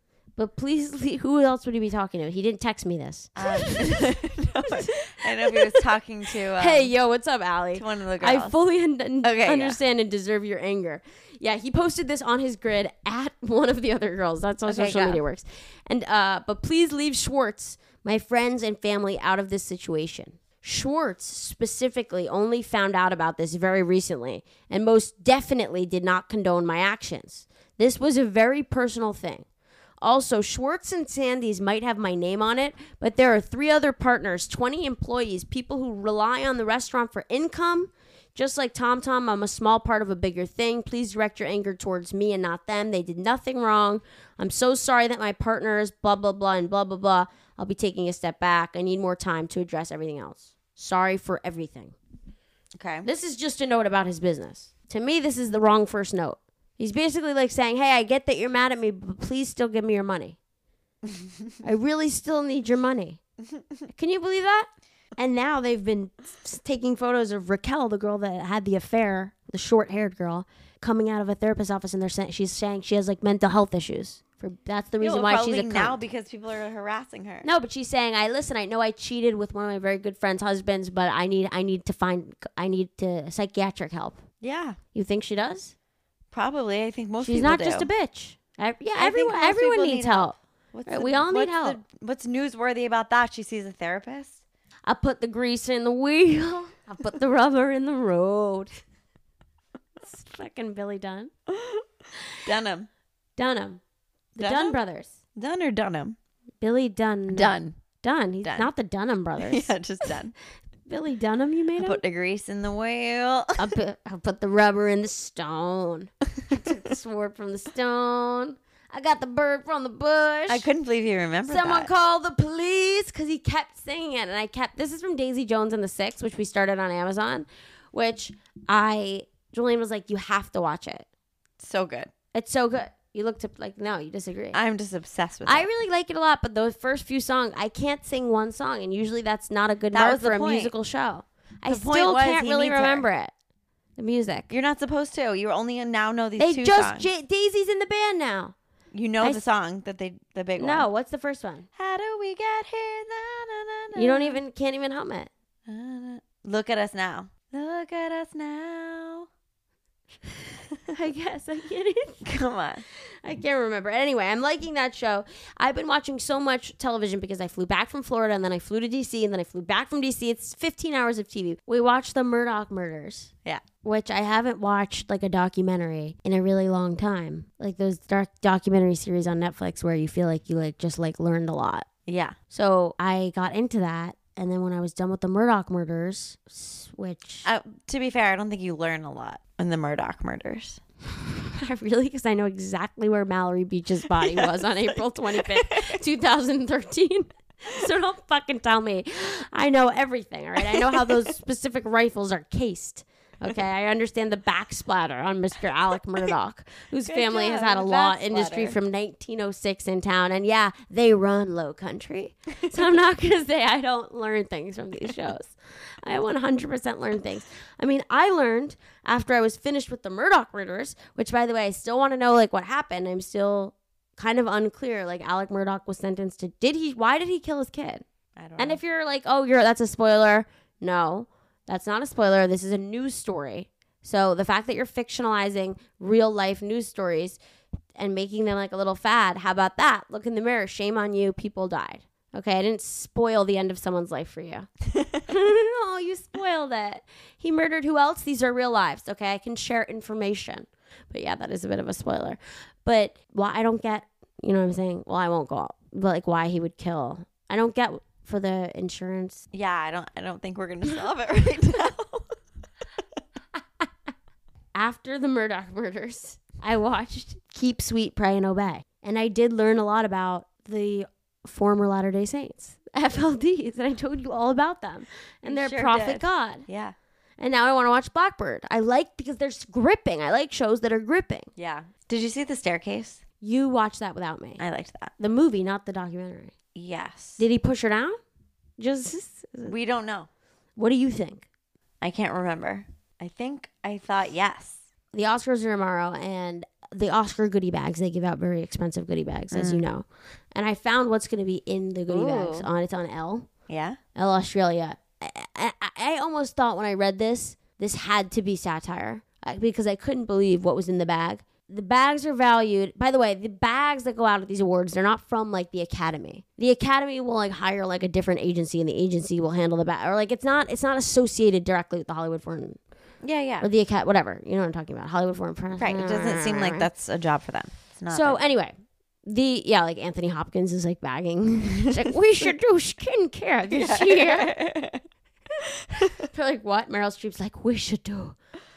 But please, leave, who else would he be talking to? He didn't text me this. Um, no, I know if he was talking to. Um, hey, yo, what's up, Allie? to one of the girls. I fully un- un- Okay, yeah. understand and deserve your anger. Yeah, he posted this on his grid at one of the other girls. That's how Okay, social go. media works. And uh, but please leave Schwartz, my friends and family, out of this situation. Schwartz specifically only found out about this very recently, and most definitely did not condone my actions. This was a very personal thing. Also, Schwartz and Sandy's might have my name on it, but there are three other partners, 20 employees, people who rely on the restaurant for income. Just like Tom Tom, I'm a small part of a bigger thing. Please direct your anger towards me and not them. They did nothing wrong. I'm so sorry that my partners, blah, blah, blah, and blah, blah, blah. I'll be taking a step back. I need more time to address everything else. Sorry for everything. okay. This is just a note about his business. To me, this is the wrong first note. He's basically like saying, "Hey, I get that you're mad at me, but please still give me your money. I really still need your money." Can you believe that? And now they've been s- taking photos of Raquel, the girl that had the affair, the short-haired girl, coming out of a therapist's office, and they're saying she's saying she has like mental health issues. For that's the No, reason why she's probably a now cunt. because people are harassing her. No, but she's saying, "I listen. I know I cheated with one of my very good friends' husbands, but I need, I need to find, I need to psychiatric help." Yeah, You think she does? probably. I think most She's people not just do. a bitch. Ev- yeah, I think everyone most people everyone need needs help. What's Right, we all need what's help. The, what's newsworthy about that? She sees a therapist. I put the grease in the wheel. I put the rubber in the road. It's fucking Billy Dunn. Dunham. Dunham. The Dunn, Dunham? brothers. Dunn or Dunham? Billy Dunn. Done. Dunn. He's Dunn. not the Dunham brothers. yeah, just done. Billy Dunham, you made I him? put the grease in the wheel. I put, I put the rubber in the stone. I took the sword from the stone. I got the bird from the bush. I couldn't believe you remembered Someone that. called the police because he kept singing it. And I kept, this is from Daisy Jones and the Six, which we started on Amazon, which I, Julian was like, you have to watch it. so good. It's so good. You looked up like, no, you disagree. I, I'm just obsessed with. it. really like it a lot, but those first few songs, I can't sing one song. And usually that's not a good That mark was the for a point. musical show. I The point still was can't he really needs her. remember it. The music. You're not supposed to. You only now know these They two just songs. J- Daisy's in the band now. you know I the s- song that they the big one. No, what's the first one? How do we get here? Na, na, na, You don't na. even can't even hum it. Na, na. Look at us now. Look at us now. I guess I get it. Come on. I can't remember. Anyway, I'm liking that show. I've been watching so much television because I flew back from Florida and then I flew to DC and then I flew back from DC. It's 15 hours of TV. We watched the Murdoch murders. Yeah. Which I haven't watched like a documentary in a really long time. Like those dark documentary series on Netflix where you feel like you like just like learned a lot. Yeah. So I got into that. And then when I was done with the Murdoch murders, s- which Uh, to be fair, I don't think you learn a lot in the Murdoch murders. I really, because I know exactly where Mallory Beach's body was on April 25th, 2013. So don't fucking tell me. I know everything, all right? I know how those specific rifles are cased. Okay, I understand the back splatter on Mr. Alec Murdoch, whose Good family has job, had a the law back industry splatter. from 1906 in town. And yeah, they run low country. So I'm not going to say I don't learn things from these shows. I 100% learned things. I mean, I learned after I was finished with the Murdoch murders, which by the way, I still want to know like what happened. I'm still kind of unclear. Like Alec Murdoch was sentenced to did he why did he kill his kid? I don't And know. if you're like, "Oh, you're that's a spoiler." No. That's not a spoiler. This is a news story. So, the fact that you're fictionalizing real life news stories and making them like a little fad, how about that? Look in the mirror. Shame on you. People died. Okay, I didn't spoil the end of someone's life for you. oh, you spoiled it. He murdered who else? These are real lives. Okay, I can share information. But yeah, that is a bit of a spoiler. But why I don't get, you know what I'm saying? Well, I won't go out. But like why he would kill. I don't get for the insurance. yeah, I don't. I don't think we're gonna solve it right now. After the Murdoch murders, I watched Keep Sweet, Pray and Obey. And I did learn a lot about the former Latter day Saints, FLDs. And I told you all about them and You their sure prophet did. God. yeah. And now I want to watch Blackbird. I like because they're s- gripping. I like shows that are gripping. Yeah. Did you see the staircase? You watch that without me. I liked that. The movie, not the documentary. Yes. Did he push her down? Just we don't know. what do you think? I can't remember. I think I thought yes. The Oscars are tomorrow, and the Oscar goodie bags they give out very expensive goodie bags, as you know. And I found what's going to be in the goodie bags. Ooh. On it's on L Yeah. L Australia. I, I, I almost thought when I read this, this had to be satire I- because I couldn't believe what was in the bag. The bags are valued. By the way, the bags that go out at these awards, they're not from like the academy. The academy will like hire like a different agency, and the agency will handle the bag, or like it's not it's not associated directly with the Hollywood Foreign Yeah. Yeah. or the acad whatever. You know what I'm talking about? Hollywood Foreign Press. Right. It doesn't seem like that's a job for them. It's not. So their- anyway, the yeah, like Anthony Hopkins is like bagging. He's like, we should do skincare this year. They're like, what? Meryl Streep's like, we should do.